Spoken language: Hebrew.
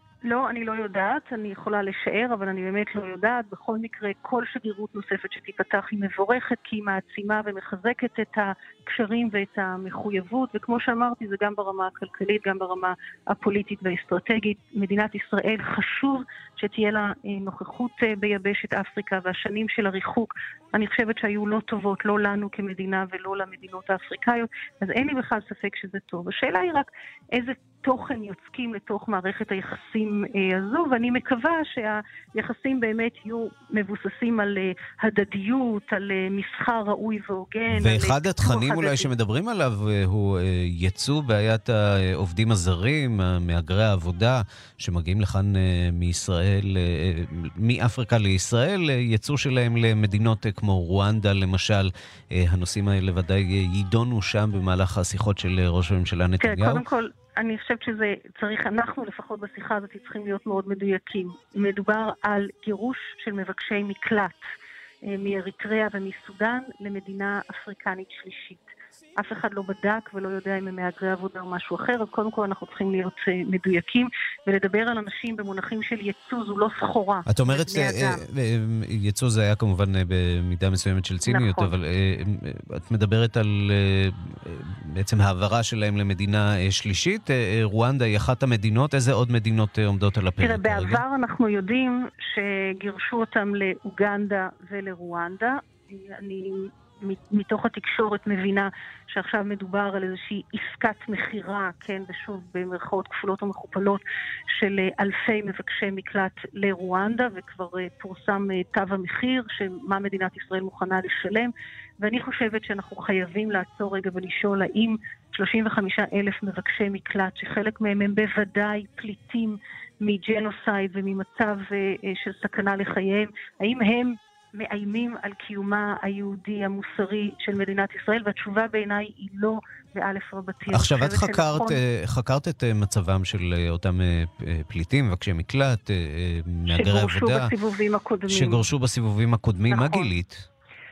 לא, אני לא יודעת, אני יכולה לשער, אבל אני באמת לא יודעת. בכל מקרה, כל שגרירות נוספת שתיפתח היא מבורכת, כי היא מעצימה ומחזקת את הקשרים ואת המחויבות, וכמו שאמרתי, זה גם ברמה הכלכלית, גם ברמה הפוליטית והאסטרטגית. מדינת ישראל חשוב שתהיה לה אה, נוכחות אה, ביבשת אפריקה, והשנים של הריחוק, אני חושבת שהיו לא טובות, לא לנו כמדינה ולא למדינות האפריקאיות, אז אין לי בכלל ספק שזה טוב. השאלה היא רק איזה תוכן יוצקים לתוך מערכת היחסים אה, הזו, ואני מקווה שהיחסים באמת יהיו מבוססים על אה, הדדיות, על אה, מסחר ראוי והוגן. ואחד התכנים אולי שמדברים עליו הוא יצוא בעיית העובדים הזרים, מהגרי העבודה, שמגיעים לכאן מישראל, מאפריקה לישראל, יצוא שלהם למדינות כמו רואנדה למשל. הנושאים האלה ודאי יידונו שם במהלך השיחות של ראש הממשלה נתניהו. כן, קודם כל... אני חושבת שזה צריך, אנחנו לפחות בשיחה הזאת צריכים להיות מאוד מדויקים. מדובר על גירוש של מבקשי מקלט אה, מאריתריאה ומסודאן למדינה אפריקנית שלישית. אף אחד לא בדק ולא יודע אם הם מהגרי עבודה או משהו אחר, אז קודם כל אנחנו צריכים להיות uh, מדויקים ולדבר על אנשים במונחים של יצוא זו לא סחורה. את אומרת, uh, יצוא זה היה כמובן במידה מסוימת של ציניות, נכון. אבל את מדברת על בעצם העברה שלהם למדינה שלישית. רואנדה היא אחת המדינות, איזה עוד מדינות עומדות על הפרק תראה, בעבר אנחנו יודעים שגירשו אותם לאוגנדה ולרואנדה. אני מתוך התקשורת מבינה שעכשיו מדובר על איזושהי עסקת מכירה, כן, ושוב במרכאות כפולות ומכופלות, של אה, אלפי מבקשי מקלט לרואנדה, וכבר אה, פורסם אה, תו המחיר, שמה מדינת ישראל מוכנה לשלם, ואני חושבת שאנחנו חייבים לעצור רגע ולשאול האם 35 אלף מבקשי מקלט, שחלק מהם הם בוודאי פליטים מג'נוסייד וממצב של סכנה לחייהם, האם הם מאיימים על קיומה היהודי המוסרי של מדינת ישראל, והתשובה בעיניי היא לא באלף רבתי. עכשיו, את חקרת, שנכון... אה, חקרת את אה, מצבם של אה, אותם פליטים, מבקשי מקלט, מהגרי עבודה. שגורשו בסיבובים הקודמים. שגורשו בסיבובים הקודמים. נכון. מה גילית?